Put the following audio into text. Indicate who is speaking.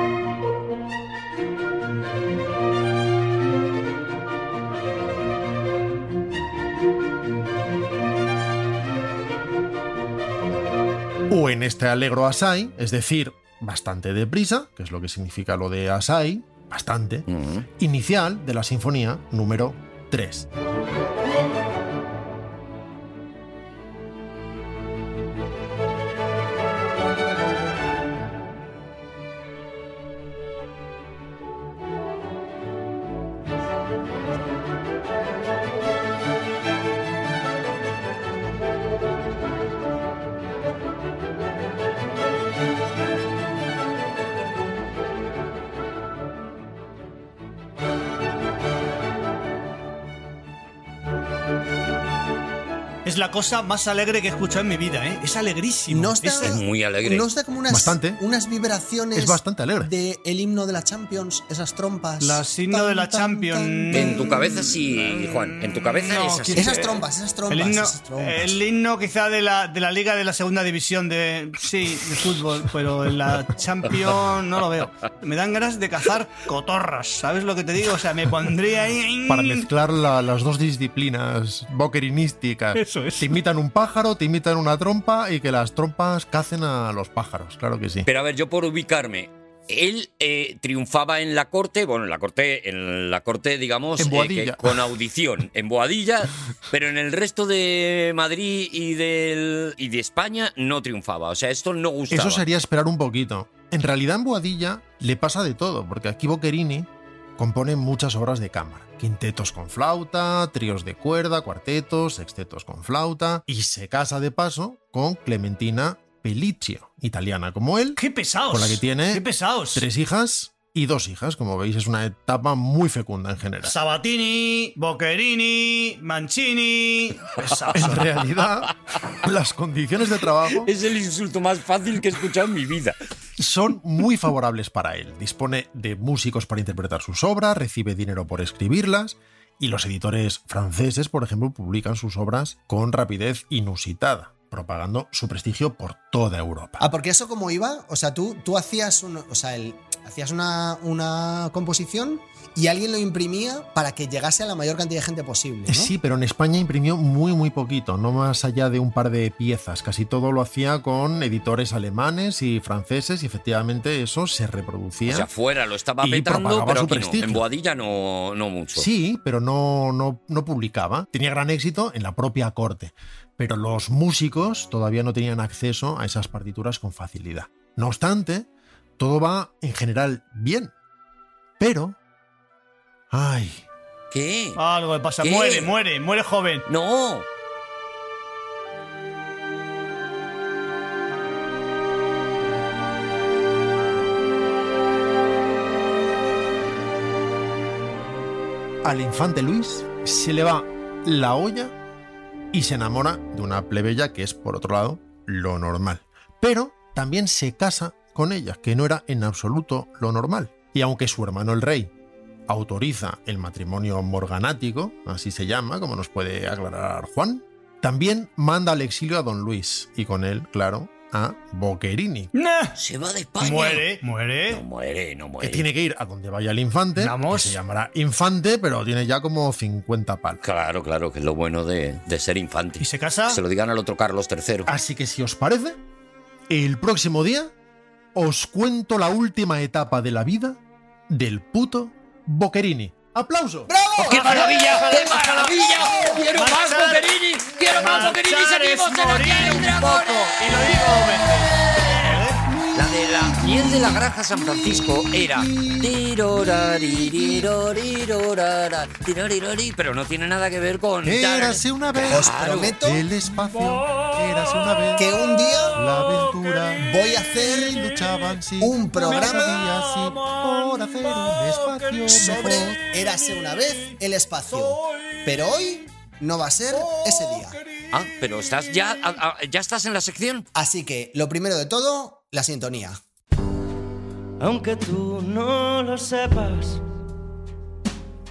Speaker 1: O en este alegro asai, es decir, bastante deprisa, que es lo que significa lo de asai, bastante,
Speaker 2: Mm.
Speaker 1: inicial de la sinfonía número 3.
Speaker 3: es la cosa más alegre que he escuchado en mi vida, ¿eh? Es alegrísimo.
Speaker 4: No os da-
Speaker 3: Es-
Speaker 2: Es muy alegre.
Speaker 4: ¿No os da como unas,
Speaker 1: Bastante.
Speaker 4: unas vibraciones
Speaker 1: Es bastante alegre.
Speaker 4: de el himno de la Champions, esas trompas?
Speaker 3: La signo de la Champions.
Speaker 2: En tu cabeza sí, Juan. En tu cabeza
Speaker 3: No,
Speaker 2: es así.
Speaker 3: quizá-
Speaker 4: Esas trompas, esas trompas,
Speaker 3: El himno,
Speaker 4: esas trompas.
Speaker 3: el himno quizá de la, de la liga de la segunda división de sí, de fútbol, pero en la Champions no lo veo. Me dan ganas de cazar cotorras, ¿sabes lo que te digo? O sea, me pondría ahí
Speaker 1: Para mezclar la- las dos disciplinas boquerinísticas.
Speaker 3: Eso es.
Speaker 1: Te imitan un pájaro, te imitan una trompa y que las trompas cacen a los pájaros, claro que sí.
Speaker 2: Pero a ver, yo por ubicarme. Él eh, triunfaba en la corte, bueno, en la corte, en la corte, digamos,
Speaker 1: En
Speaker 2: eh, que-
Speaker 1: Boadilla.
Speaker 2: con audición, en Boadilla, pero en el resto de Madrid y, del, y de España no triunfaba. O sea, esto no gustaba.
Speaker 1: Eso sería esperar un poquito. En realidad en Boadilla le pasa de todo, porque aquí Boquerini compone muchas obras de cámara. Quintetos con flauta, tríos de cuerda, cuartetos, sextetos con flauta, y se casa de paso con Clementina Pelliccio, italiana como él,
Speaker 3: ¡Qué pesados!
Speaker 1: Con la que tiene
Speaker 3: ¡Qué pesados!
Speaker 1: tres hijas y dos hijas, como veis, es una etapa muy fecunda en general.
Speaker 3: Sabatini, Boquerini, Mancini. Pesados.
Speaker 1: En realidad, las condiciones de trabajo
Speaker 2: Es el insulto más fácil que he escuchado en mi vida.
Speaker 1: son muy favorables para él. Dispone de músicos para interpretar sus obras, recibe dinero por escribirlas y los editores franceses, por ejemplo, publican sus obras con rapidez inusitada, propagando su prestigio por toda
Speaker 4: Ah,
Speaker 1: Europa.
Speaker 4: porque eso como iba, o sea, tú, tú hacías, un, o sea, el- hacías una, una composición y alguien lo imprimía para que llegase a la mayor cantidad de gente posible. ¿no?
Speaker 1: Sí, pero en España imprimió muy muy poquito, no más allá de un par de piezas. Casi todo lo hacía con editores alemanes y franceses y efectivamente eso se reproducía.
Speaker 2: O sea, fuera lo estaba
Speaker 1: Y
Speaker 2: petando,
Speaker 1: propagaba
Speaker 2: pero
Speaker 1: su
Speaker 2: aquí no.
Speaker 1: prestigio.
Speaker 2: En Boadilla no, no mucho.
Speaker 1: Sí, pero no, no, no publicaba. Tenía gran éxito en la propia corte, pero los músicos todavía no tenían acceso a esas partituras con facilidad. No obstante, todo va en general bien. Pero... ¡Ay!
Speaker 2: ¿Qué?
Speaker 3: Algo le pasa.
Speaker 2: ¿Qué?
Speaker 3: Muere, muere, muere joven.
Speaker 2: No.
Speaker 1: Al infante Luis se le va la olla y se enamora de una plebeya que es, por otro lado, lo normal. Pero también se casa con ella, que no era en absoluto lo normal. Y aunque su hermano el rey autoriza el matrimonio morganático, así se llama, como nos puede aclarar Juan, también manda al exilio a don Luis y con él, claro, a Boquerini,
Speaker 3: Nah.
Speaker 2: Se va de España.
Speaker 3: Muere,
Speaker 2: No
Speaker 3: muere.
Speaker 2: muere, no
Speaker 1: que
Speaker 2: muere.
Speaker 1: tiene que ir a donde vaya el infante. que
Speaker 3: Vamos.
Speaker 1: se llamará infante, pero tiene ya como 50 palos.
Speaker 2: Claro, claro, que es lo bueno de, de ser infante.
Speaker 3: ¿Y se casa?
Speaker 2: Se lo digan al otro Carlos III.
Speaker 1: Así que si os parece, el próximo día os cuento la última etapa de la vida del puto Boquerini. ¡Aplauso!
Speaker 2: ¡Qué maravilla! ¡Qué maravilla! ¡Quiero más
Speaker 3: Marchar-
Speaker 2: Boquerini! ¡Quiero más Boquerini!
Speaker 3: Marchar es
Speaker 2: ¡Seguimos en
Speaker 3: morir
Speaker 2: Aquí hay
Speaker 3: un
Speaker 2: Dragones!
Speaker 3: poco, Y lo digo, ¿eh?
Speaker 2: La de la miel de la granja San Francisco era. tiroraririrorirorirorara, tirorirori, Pero no tiene nada que ver con.
Speaker 1: Érase una vez
Speaker 4: Os prometo
Speaker 1: el espacio. Érase una vez
Speaker 4: que un día
Speaker 1: la aventura.
Speaker 4: voy a hacer
Speaker 1: y luchaban sin
Speaker 4: un programa
Speaker 1: pesadillas y por hacer un espacio mejor.
Speaker 4: sobre Érase una vez el espacio. Pero hoy no va a ser ese día.
Speaker 2: Ah, pero estás ya, a- a- ya estás en la sección.
Speaker 4: Así que, lo primero de todo, la sintonía.
Speaker 5: aunque tú no lo sepas.